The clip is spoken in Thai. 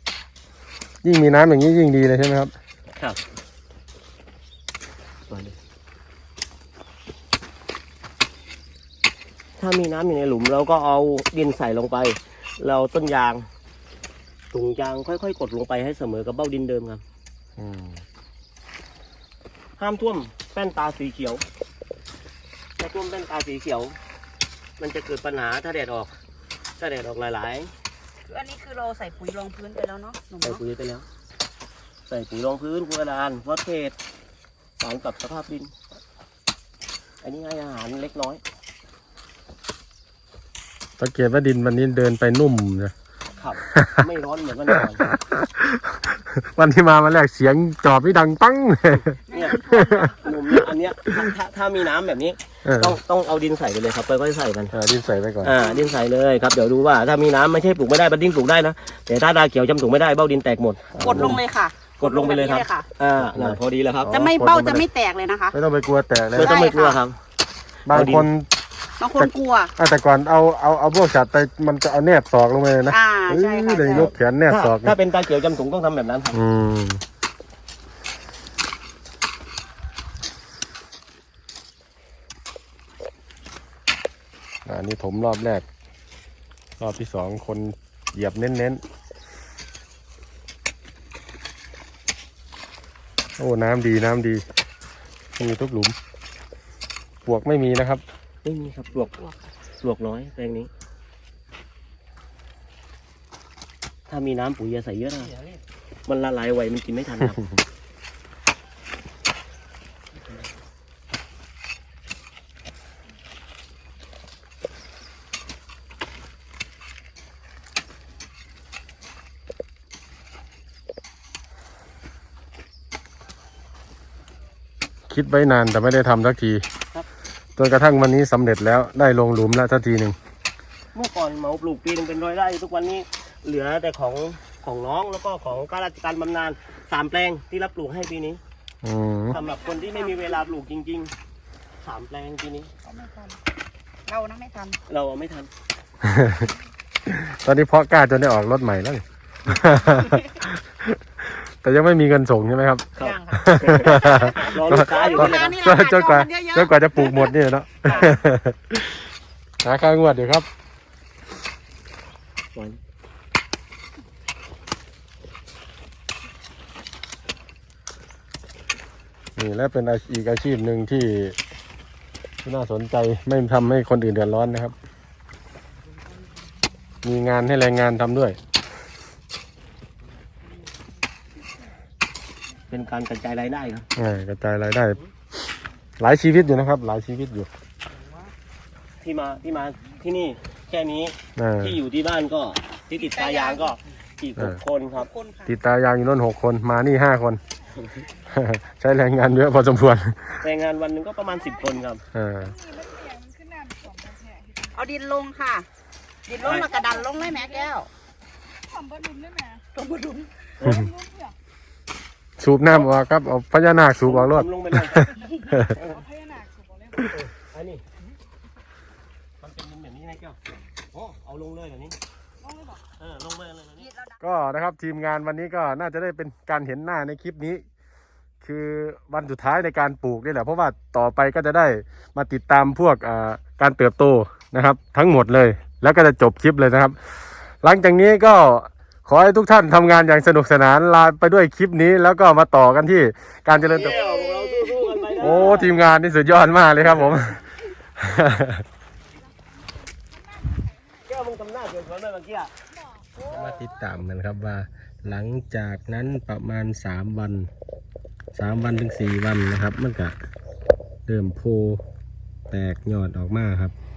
ยิ่งมีน้ำอย่างนี้ยิ่งดีเลยใช่ไหมครับ ครับถ้ามีน้ำอยู่ในหลุมเราก็เอาดินใส่ลงไป เราต้นยางถุงยางค่อยๆ กดลงไปให้เสมอกับเบ้าดินเดิมครับ อืม ห้ามท่วมแป้นตาสีเขียว ถ้าท่วมแป้นตาสีเขียว มันจะเกิดปัญหาถ้าแดดออก ถ้าแดดออกหลายอันนี้คือเราใส่ปุ๋ยรองพื้นไปแล้วเนาะหนุ่มๆใส่เนาะปุ๋ยไปแล้ว ใส่ปุ๋ยรองพื้นกุยลานฟอสเฟตสารกับสภาพดิน อันนี้ให้อาหารเล็กน้อย สังเกตว่าดินวันนี้เดินไปนุ่มนะ ครับ ไม่ร้อนเหมือนวันก่อนวันที่มาวันแรกเสียงจอบนี่ดังปังเนี่ย เนี่ยหลุมเนี่ยอันเนี้ยถ้าถ้าถ้ามีน้ำแบบนี้ เออต้องต้องเอาดินใส่ไปเลยครับค่อยๆใส่กันอ่าดินใส่ไปก่อน อ่าดินใส่เลยครับเดี๋ยวดูว่าถ้ามีน้ำไม่ใช่ปลูกไม่ได้บัดดิ้งปลูกได้นะแต่ถ้าดาเขียวจำปลูกไม่ได้เบ้าดินแตกหมด กดลงเลยค่ะกดลงไปเลยครับกดลงแบบนี้เลยค่ะอ่าน่ะพอดีแล้วครับ จะไม่เบ้าจะไม่แตกเลยนะคะ ไม่ต้องไปกลัวแตกเลยไม่ต้องไปกลัวใช่ค่ะครับ บางคนบางคนกลัว อะแต่ก่อนเอาเอาเอาพวกสัตว์ไปมันจะเอาแนบศอกลงไปเลยนะอ่าใช่ค่ะ เอ้ยเดี๋ยวยกแขนแนบถ้าศอกถ้านะเป็นตาเขียวจำถุงต้องทำแบบนั้นครับ อืม อันนี้ถมรอบแรก รอบที่สองคนเหยียบเน้นๆ โอ้ น้ำดีน้ำดี มีทุกหลุม ปวกไม่มีนะครับ ไม่มีครับปลวกปลวกน้อยแปลงนี้ ถ้ามีน้ำปุ๋ยอย่าใส่เยอะนะมันละลายไวมันกินไม่ทันครับ คิดไว้นานแต่ไม่ได้ทำสักทีครับจนกระทั่งวันนี้สำเร็จแล้วได้ลงหลุมแล้วสักทีหนึ่งเมื่อก่อนเหมาปลูกปีหนึงเป็นร้อยไร่ทุกวันนี้เหลือแต่ของของน้องแล้วก็ของข้าราชการบำนาญสามแปลงที่รับปลูกให้ปีนี้อืมสำหรับคนที่ไม่มีเวลาปลูกจริงๆสามแปลงปีนี้เรานะไม่ทันเราเอาไม่ทันตอนนี้เพาะกล้าจนได้ออกรถใหม่แล้วนี่ แต่ยังไม่มีเงินส่งใช่ไหมครับครับย่างค่ะ รอลูกค้าอยู่ลูนี่กแหละค้าครับนี่แหละจนกว่าเยอะๆจนกว่าจะปลูกหมดนี่เนาะหาค่างวดเดี๋ยวครับ วันนี่และเป็นอาชีพอีกอาชีพหนึ่งที่ที่น่าสนใจไม่ทำให้คนอื่นเดือดร้อนนะครับ มีงานให้แรงงานทำด้วย เป็นการกระจายรายได้ครับ อ่ากระจายรายได้ หลายชีวิตอยู่นะครับ หลายชีวิตอยู่ที่มาที่มาที่นี่แค่นี้อ่า ที่อยู่ที่บ้านก็ที่ติดตายางก็อีกหกเออ คนครับ คนค่ะติดตายางอยู่นั่นหกคน มานี่ห้าคน ใช้แรงงานเยอะพอสมควรแรงงานวันหนึงก็ประมาณสิบคนครับ อ่าเอาดินลงค่ะ ดินลงแล้วกระดันลงเลยแม่แก้ว สูบน้ำออกครับเอาพญานาคสูบออกรถผมลงไปเลยครับอันนี้มันเป็นดินแบบนี้นะแก้วโอ้เอาลงเลยแบบนี้เออลงไปเลยแบบนี้ก็นะครับทีมงานวันนี้ก็น่าจะได้เป็นการเห็นหน้าในคลิปนี้ คือวันสุดท้ายในการปลูกนี่แหละ เพราะว่าต่อไปก็จะได้มาติดตามพวกอ่าการเติบโตนะครับ ทั้งหมดเลย แล้วก็จะจบคลิปเลยนะครับ หลังจากนี้ก็ ขอให้ทุกท่านทำงานอย่างสนุกสนานลาไปด้วยคลิปนี้แล้วก็มาต่อกันที่การเจริญเติบโตแก้วพวกเราสู้ๆกันไปนะโอ้ทีมงานนี่สุดยอดมากเลยครับผม แก้วมึงทำหน้าเกินคนไปเมื่อกี้อะมาติดตามกันครับว่า หลังจากนั้นประมาณสามวันสามวันถึงสี่วันนะครับ มันก็เริ่มโพแตกยอดออกมาครับ